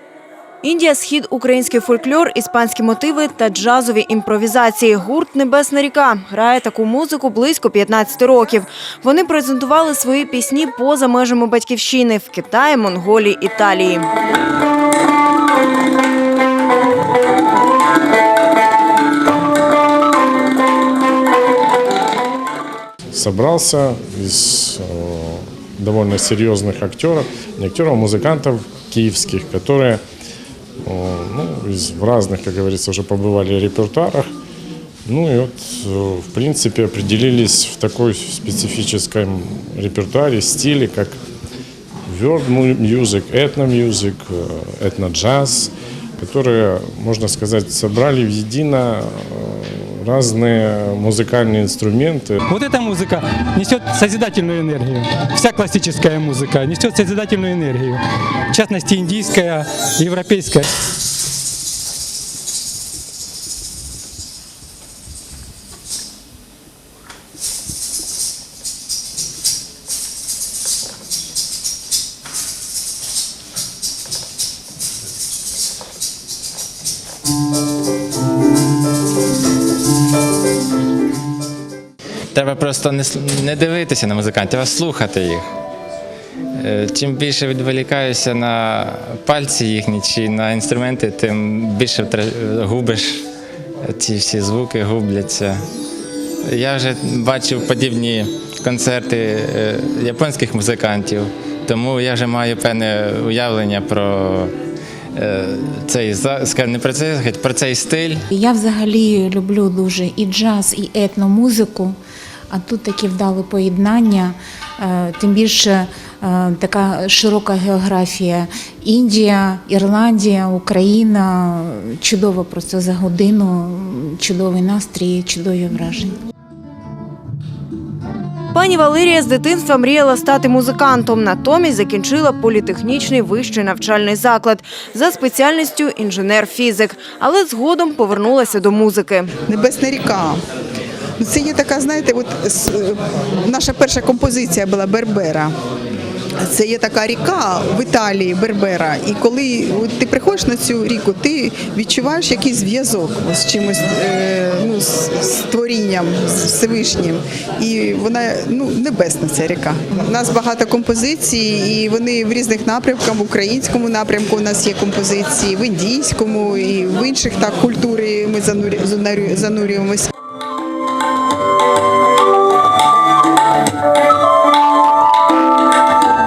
Індія, схід, український фольклор, іспанські мотиви та джазові імпровізації. Гурт Небесна ріка грає таку музику близько 15 років. Вони презентували свої пісні поза межами батьківщини в Китаї, Монголії, Італії. собрался из э, довольно серьезных актеров, не актеров, а музыкантов киевских, которые э, ну, из, в разных, как говорится, уже побывали репертуарах. Ну и вот, э, в принципе, определились в такой специфическом репертуаре, стиле, как world music, ethno music, ethno jazz – которые, можно сказать, собрали в едино э, разные музыкальные инструменты. Вот эта музыка несет созидательную энергию. Вся классическая музыка несет созидательную энергию. В частности, индийская, европейская. Треба просто не, не дивитися на музикантів, а слухати їх. Е, Чим більше відволікаюся на пальці їхні чи на інструменти, тим більше губиш ці всі звуки, губляться. Я вже бачив подібні концерти е, японських музикантів, тому я вже маю певне уявлення про цей скажімо, не про цей, про цей стиль. Я взагалі люблю дуже і джаз, і етномузику. А тут такі вдали поєднання, е, тим більше е, така широка географія. Індія, Ірландія, Україна. Чудово просто за годину, чудовий настрій, чудові враження. Пані Валерія з дитинства мріяла стати музикантом. Натомість закінчила політехнічний вищий навчальний заклад за спеціальністю інженер-фізик, але згодом повернулася до музики. Небесна ріка. Це є така, знаєте, от е, наша перша композиція була Бербера. Це є така ріка в Італії, Бербера. І коли ти приходиш на цю ріку, ти відчуваєш якийсь зв'язок з чимось, е, ну, з, творінням, з Всевишнім. І вона ну, небесна ця ріка. У нас багато композицій, і вони в різних напрямках. В українському напрямку у нас є композиції, в індійському і в інших так культури ми занурю- занурю- занурюємося.